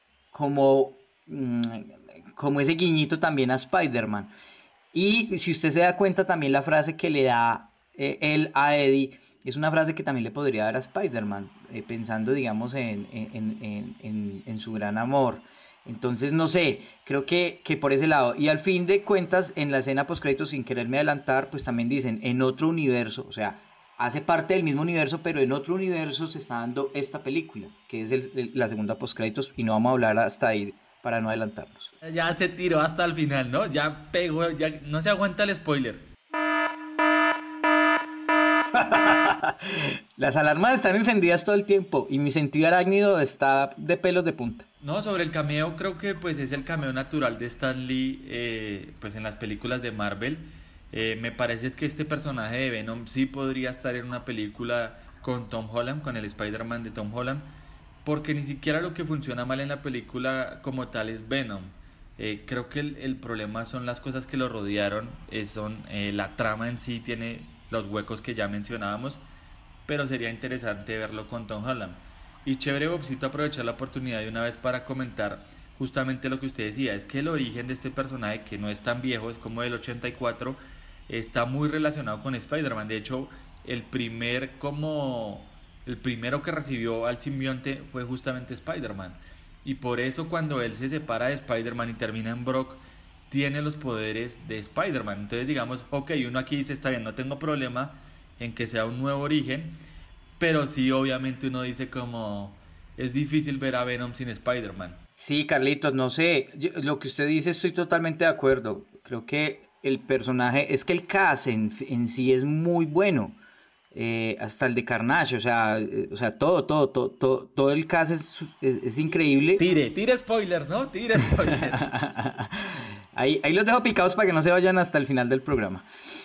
como, mm, como ese guiñito también a Spider-Man. Y si usted se da cuenta también la frase que le da eh, él a Eddie, es una frase que también le podría dar a Spider-Man, eh, pensando, digamos, en, en, su gran amor. Entonces, no sé, creo que, que, por ese lado. Y al fin de cuentas, en la escena post-crédito, sin quererme adelantar, pues también dicen, en otro universo, o sea, hace parte del mismo universo, pero en otro universo se está dando esta película, que es la segunda post-créditos, y no vamos a hablar hasta ahí para no adelantarnos. Ya se tiró hasta el final, ¿no? Ya pegó, ya no se aguanta el spoiler. Las alarmas están encendidas todo el tiempo y mi sentido arácnido está de pelos de punta. No, sobre el cameo creo que pues es el cameo natural de Stan Lee eh, pues en las películas de Marvel. Eh, me parece que este personaje de Venom sí podría estar en una película con Tom Holland, con el Spider-Man de Tom Holland, porque ni siquiera lo que funciona mal en la película como tal es Venom. Eh, creo que el, problema son las cosas que lo rodearon, son la trama en sí tiene los huecos que ya mencionábamos, pero sería interesante verlo con Tom Holland. Y chévere, Bobcito, aprovechar la oportunidad de una vez para comentar justamente lo que usted decía, es que el origen de este personaje, que no es tan viejo, es como del 84, está muy relacionado con Spider-Man. De hecho, el primer como el primero que recibió al simbionte fue justamente Spider-Man. Y por eso cuando él se separa de Spider-Man y termina en Brock, tiene los poderes de Spider-Man. Entonces digamos, ok, uno aquí dice, está bien, no tengo problema en que sea un nuevo origen, pero sí obviamente uno dice como, es difícil ver a Venom sin Spider-Man. Sí, Carlitos, no sé, lo que usted dice estoy totalmente de acuerdo. Creo que el personaje, es que el cast en, sí es muy bueno. Eh, hasta el de Carnage, o sea, eh, o sea todo, todo, todo, todo, el cast es, es, increíble. Tire, tire spoilers, ¿no? Tire spoilers. ahí, ahí los dejo picados para que no se vayan hasta el final del programa.